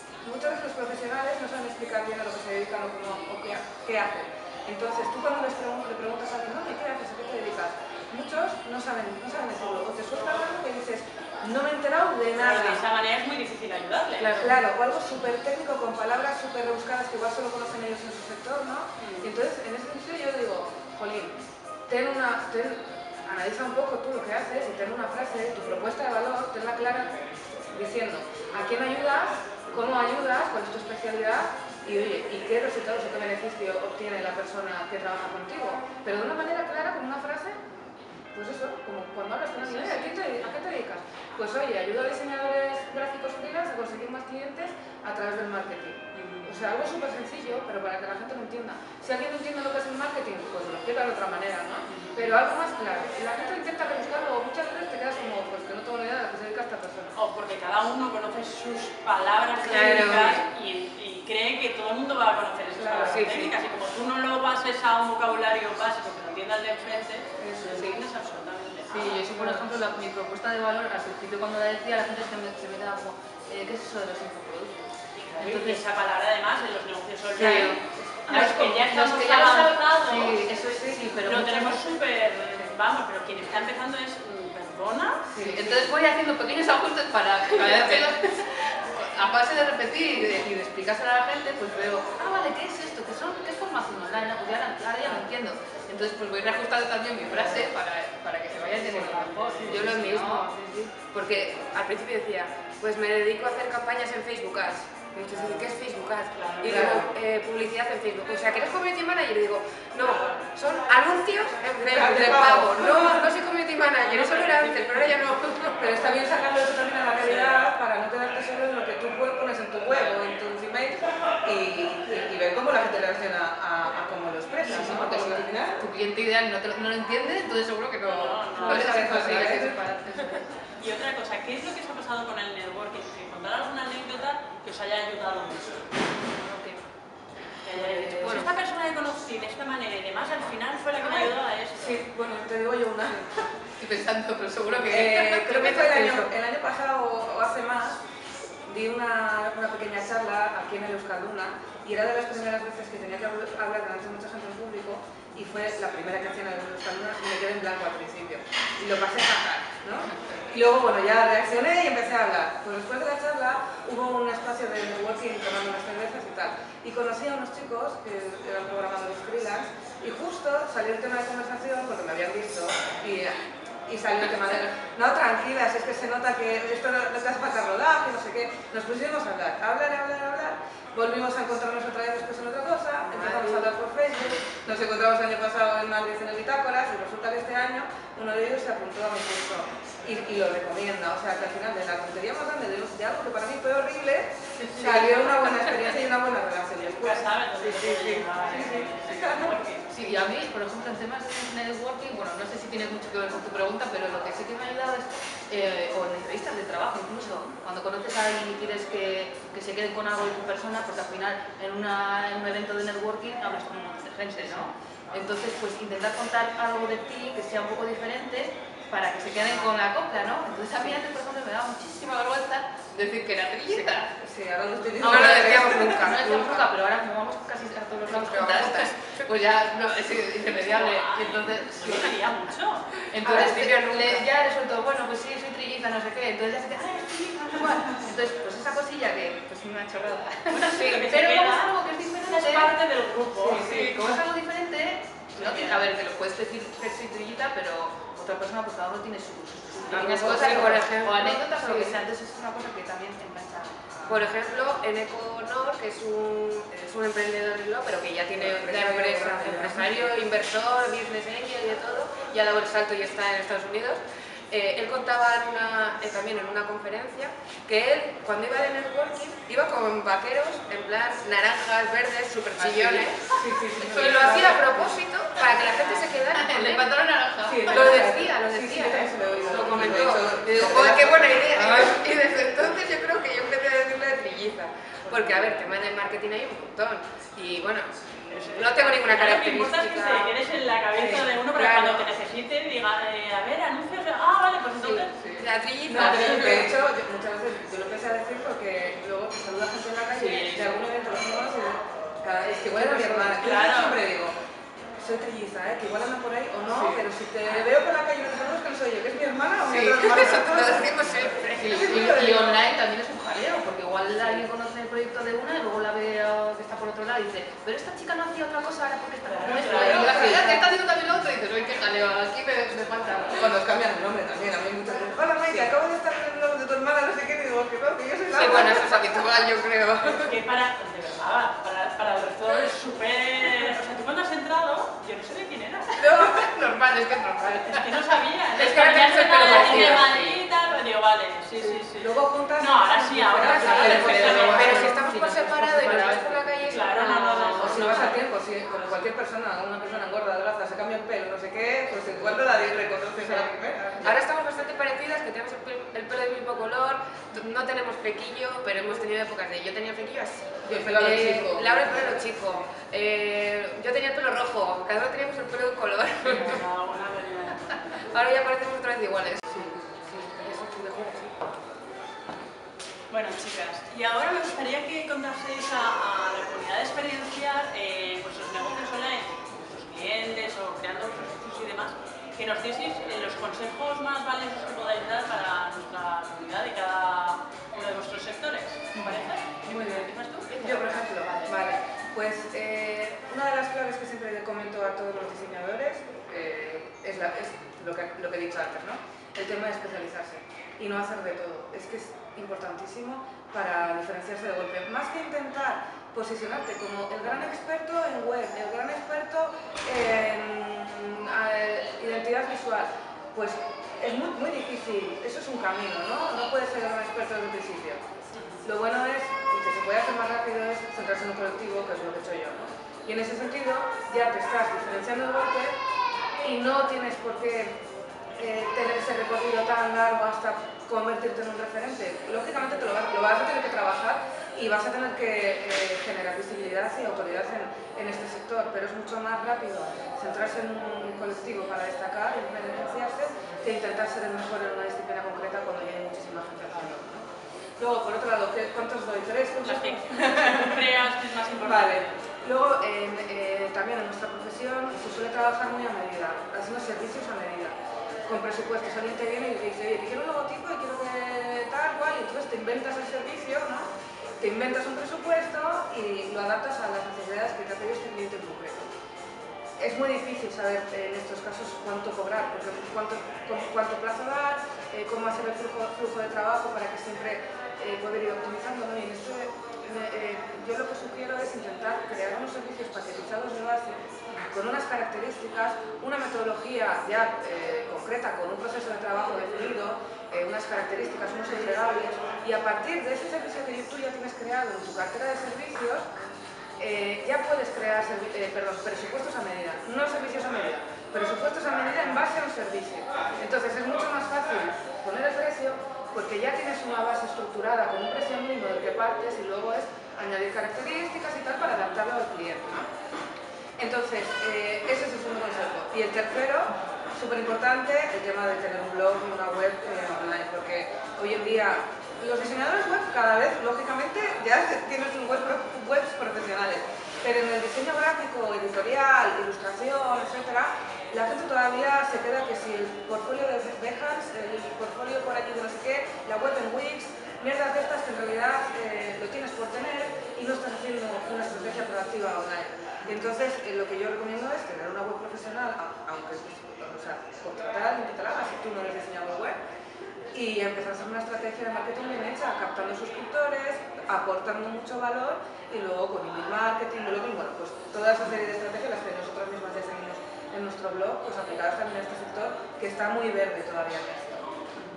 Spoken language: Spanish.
muchas veces los profesionales no saben explicar bien a lo que se dedican o, cómo- o qué, qué hacen. Entonces, tú cuando les pregun- le preguntas a alguien, no, ¿y qué haces? ¿A qué te dedicas? Muchos no saben, no saben decirlo. O te sueltan algo que dices, no me he enterado de nada. de esa manera es muy difícil ayudarle. Claro. Claro, o algo súper técnico con palabras súper rebuscadas que igual solo conocen ellos en su sector, ¿no? Y entonces, en ese sentido yo digo, Jolín, ten una, ten, analiza un poco tú lo que haces y ten una frase, tu propuesta de valor, tenla clara diciendo a quién ayudas, cómo ayudas, cuál es tu especialidad y, oye, y qué resultados o qué beneficio obtiene la persona que trabaja contigo. Pero de una manera clara, con una frase, pues eso, como cuando hablas con alguien, "Oye, ¿a qué te, a qué te dedicas? Pues oye, ayudo a diseñadores gráficos freelance a conseguir más clientes a través del marketing. O sea, algo súper sencillo, pero para que la gente lo entienda. Si alguien no entiende lo que es el marketing, pues lo explica de otra manera, ¿no? Pero algo más claro. La gente intenta rebuscarlo, muchas veces te quedas como, pues que no tengo ni idea de a qué se dedica esta persona. O porque cada uno conoce sus palabras Claro. técnicas y, y cree que todo el mundo va a conocer esas Claro. palabras Sí, sí. técnicas y como tú no lo pases a un vocabulario básico que lo entienda el de enfrente, Sí, yo sí, por ejemplo, la- mi propuesta de valor, al principio cuando la decía, la gente se me, se me como, eh, ¿qué es eso de los infoproductos? Entonces, esa palabra además en los negocios Sí. online, Ah, los es que ya estamos que ya avanzados, sí, eso sí, sí, pero lo tenemos súper, vamos, pero quien está empezando es, perdona, Sí, entonces voy haciendo pequeños ajustes para cambiárselos. A base de repetir y de, y de explicárselo a la gente, pues veo, ah, vale, ¿qué es esto? ¿Qué, son, qué formación online? Ah, Pues ya, ahora- ya lo entiendo. Entonces, pues voy reajustando también mi frase para, para que se vaya entendiendo mejor. Yo lo no, mismo, porque al principio decía, pues me dedico a hacer campañas en Facebook Ads. Y entonces dice, ¿qué es Facebook Ads? Y digo, eh, publicidad en Facebook. O sea, que eres community manager. Y digo, no, son anuncios en de pago. No, no soy community manager, eso lo era antes, pero ahora ya no. Pero está bien sacarlo eso también a la realidad para no quedarte solo en lo que tú pones en tu web o en tu Gmail y, y- y ver cómo la gente reacciona a, a cómo lo expresas, Sí, sí, ¿no? porque Porque si al final tu cliente ideal no, te lo, no lo entiende, entonces seguro que no, No, no, no les no hace sabe fácil hacer. ese para- Y otra cosa, ¿qué es lo que os ha pasado con el networking? Que contar alguna anécdota que os haya ayudado mucho. Pues Bueno. esta persona que conocí de esta manera y demás, al final fue la que me ayudó a esto. Sí, bueno, te digo yo una. Estoy pensando, pero seguro que... Eh, creo que fue el año, el año pasado o hace más, di una, una pequeña charla aquí en el Euskalduna y era de las primeras veces que tenía que habl- hablar delante de mucha gente en público y fue la primera hacía en el Euskalduna y me quedé en blanco al principio. Y lo pasé fatal, ¿no? Y luego, bueno, ya reaccioné y empecé a hablar. Pues después de la charla hubo un espacio de networking tomando unas cervezas y tal. Y conocí a unos chicos que eran programadores freelance y justo salió el tema de conversación porque me habían visto y y salió el tema no, tranquila, si es que se nota que esto no, no te hace falta rodaje, no sé qué. Nos pusimos a hablar, a hablar, a hablar, a hablar. Volvimos a encontrarnos otra vez después en otra cosa, empezamos a hablar por Facebook, nos encontramos el año pasado en Madrid en el Bitácoras y resulta que este año uno de ellos se apuntó a mi curso y, y lo recomienda. O sea, que al final de la tontería más grande de, de algo que para mí fue horrible, salió una buena experiencia y una buena relación después. Ya sabes dónde Sí, sí, sí. llegar, Sí, a mí, por ejemplo, en temas de networking, bueno, no sé si tiene mucho que ver con tu pregunta, pero lo que sí que me ha ayudado es, eh, o en entrevistas de trabajo incluso, cuando conoces a alguien y quieres que, que se quede con algo de tu persona, porque al final en, una- en un evento de networking hablas con un montón de gente, ¿no? Entonces, pues intentar contar algo de ti que sea un poco diferente para que se queden con la copla, ¿no? Entonces a mí antes, por ejemplo, me daba muchísima vergüenza decir que era trillita. Sí, ahora lo estoy diciendo. Ahora lo decíamos No nunca. lo decíamos nunca, pero ahora como vamos casi a todos los lados juntas, pues ya no, es irremediable. Y entonces, Yo quería mucho. entonces le- ya le suelto, bueno, pues sí, soy trilliza, no sé qué. Entonces ya se queda, ay, eres trilliza, no sé cuál". Entonces, pues esa cosilla que pues una chorrada. Sí, Pero como es algo que es diferente, es parte del grupo. Sí, como es algo diferente, no tiene, a ver, que lo puedes decir que soy trillita, pero otra persona, pues cada uno tiene sus, pequeñas cosas por ejemplo, o anécdotas o lo que sea. Entonces es una cosa que también te engancha. Por ejemplo, en Econor, que es un, es un emprendedor pero que ya tiene empresa, empresario, inversor, business angel y de todo, y ha dado el salto y está en Estados Unidos. Eh, él contaba en una- eh, también en una conferencia que él, cuando iba de networking, iba con vaqueros, en plan naranjas, verdes, super chillones, Sí, sí, sí. y lo hacía a propósito para que la gente se quedara con El pantalón naranja. Lo decía, lo Sí, sí, decía, ¿eh? lo comentó. digo, "Joder, qué buena idea. Y des- Y desde entonces yo creo que yo Porque, a ver, tema de marketing hay un montón. Y bueno, no tengo ninguna Lo que importa es que se característica. quedes en la cabeza de uno para Claro. cuando te necesite diga, eh, a ver, anuncios. Ah, vale, pues entonces. La No, trilliza. pero de hecho, yo muchas veces yo lo empecé a decir porque luego te saluda gente en la calle Sí. de algún evento, los mismos, y cada vez que voy a mi hermana, que Claro. yo siempre digo, soy trilliza, ¿eh? que igual anda por ahí o no, pero si te veo por la calle y no te que no soy yo, que es mi hermana o mi Sí, otra hermana. eso te lo decimos siempre. Y, y- y online también es un jaleo, porque igual alguien conoce el proyecto de una y luego la ve uh, que está por otro lado y dice, pero esta chica no hacía otra cosa ahora porque está con esto. claro, Y la verdad que está haciendo también lo otro y dices, uy, qué jaleo, aquí me, me falta. Cuando cambian el nombre también, a mí muchas veces, hola Mike, acabo de estar en el blog de tu hermana, no sé qué, y digo, que no, que yo soy la Sí, bueno, eso es habitual, yo creo. Es que para, para, para el resto es súper. O sea, tú cuando has entrado, yo no sé de quién era. No, normal, es que es normal. Es que no sabía. Es que ahora tienes el de. Madrid y tal, digo, vale, sí, sí, sí. Luego juntas. No, ahora sí, ahora sí, Pero, si estamos por separado y nos ves por la calle, Claro, no, no, no. O si no vas al tiempo, si como cualquier persona, una persona engorda, adelgaza, se cambia el pelo, no sé qué, pues igual no la reconoces a la primera. Ahora estamos bastante parecidas, que tenemos el pelo del mismo color, no tenemos flequillo, pero hemos tenido épocas de yo tenía flequillo así. Yo el pelo Eh, chico. Laura el pelo chico. Eh, yo tenía el pelo rojo, cada uno teníamos el pelo de un color. Ahora ya parecemos otra vez iguales. Sí, sí. Bueno, chicas, y ahora me gustaría que contaseis a, a la comunidad de experienciar eh, vuestros negocios online, vuestros clientes o creando vuestros y demás, que nos dieseis los consejos más valiosos que podáis dar para nuestra comunidad y cada uno de vuestros sectores. ¿Te parece? Muy bien. ¿Empiezas tú? Yo, por ejemplo, vale, pues eh, una de las claves que siempre le comento a todos los diseñadores eh, es, la- es lo, que, lo que he dicho antes, ¿no? El tema de especializarse y no hacer de todo. Es que es importantísimo para diferenciarse de golpe. Más que intentar posicionarte como el gran experto en web, el gran experto en eh, identidad visual, pues es muy, muy difícil. Eso es un camino, ¿no? No puedes ser el gran experto desde el principio. Lo bueno es, y que se puede hacer más rápido, es centrarse en un colectivo, que es lo que he hecho yo. ¿no? Y en ese sentido ya te estás diferenciando de golpe y no tienes por qué eh, tener ese recorrido tan largo hasta convertirte en un referente. Lógicamente te lo vas a tener que trabajar y vas a tener que eh, generar visibilidad y autoridad en, en este sector, pero es mucho más rápido centrarse en un colectivo para destacar y diferenciarse que intentar ser el mejor en una disciplina concreta cuando ya hay muchísima gente haciendo. ¿no? Luego, por otro lado, ¿qué- ¿cuántos doy? ¿Tres? Consejos? que creas que es más importante. Vale. Luego, eh, también en nuestra profesión se suele trabajar muy a medida, haciendo servicios a medida, con presupuestos. Alguien te viene y te dice, oye, quiero un logotipo y quiero que tal, cual, y entonces te inventas el servicio, ¿no? Te inventas un presupuesto y lo adaptas a las necesidades que te ha pedido este cliente en concreto. Es muy difícil saber eh, en estos casos cuánto cobrar, porque cuánto, cu- cuánto plazo dar, eh, cómo hacer el flujo, flujo de trabajo para que siempre eh, poder ir optimizando. ¿no? Y en esto, eh, yo lo que sugiero es intentar crear unos servicios paquetizados de base con unas características, una metodología ya concreta, con un proceso de trabajo definido, eh, unas características, unos entregables, y a partir de ese servicio que tú ya tienes creado en tu cartera de servicios, eh, ya puedes crear eh, perdón, presupuestos a medida, no servicios a medida, presupuestos a medida en base a un servicio. Entonces es mucho más fácil poner el precio porque ya tienes una base estructurada con un precio mínimo del que partes y luego es añadir características y tal para adaptarlo al cliente. Entonces, eh, ese es el segundo consejo. Y el tercero, súper importante, el tema de tener un blog una web eh, online, porque hoy en día los diseñadores web cada vez, lógicamente, ya tienes web, webs profesionales, pero en el diseño gráfico, editorial, ilustración, etcétera, la gente todavía se queda que si el portfolio de Behance, el portfolio por aquí de no sé qué, la web en Wix, mierdas de estas que en realidad eh, lo tienes por tener y no estás haciendo una estrategia proactiva online. Y entonces eh, lo que yo recomiendo es tener una web profesional, aunque o sea, contratar a alguien que te la haga si tú no eres diseñador web y empezar a hacer una estrategia de marketing bien hecha, captando suscriptores, aportando mucho valor y luego con email marketing, blogging, bueno, pues toda esa serie de estrategias las que nosotros mismas ya seguimos en nuestro blog, pues aplicadas también a este sector que está muy verde todavía en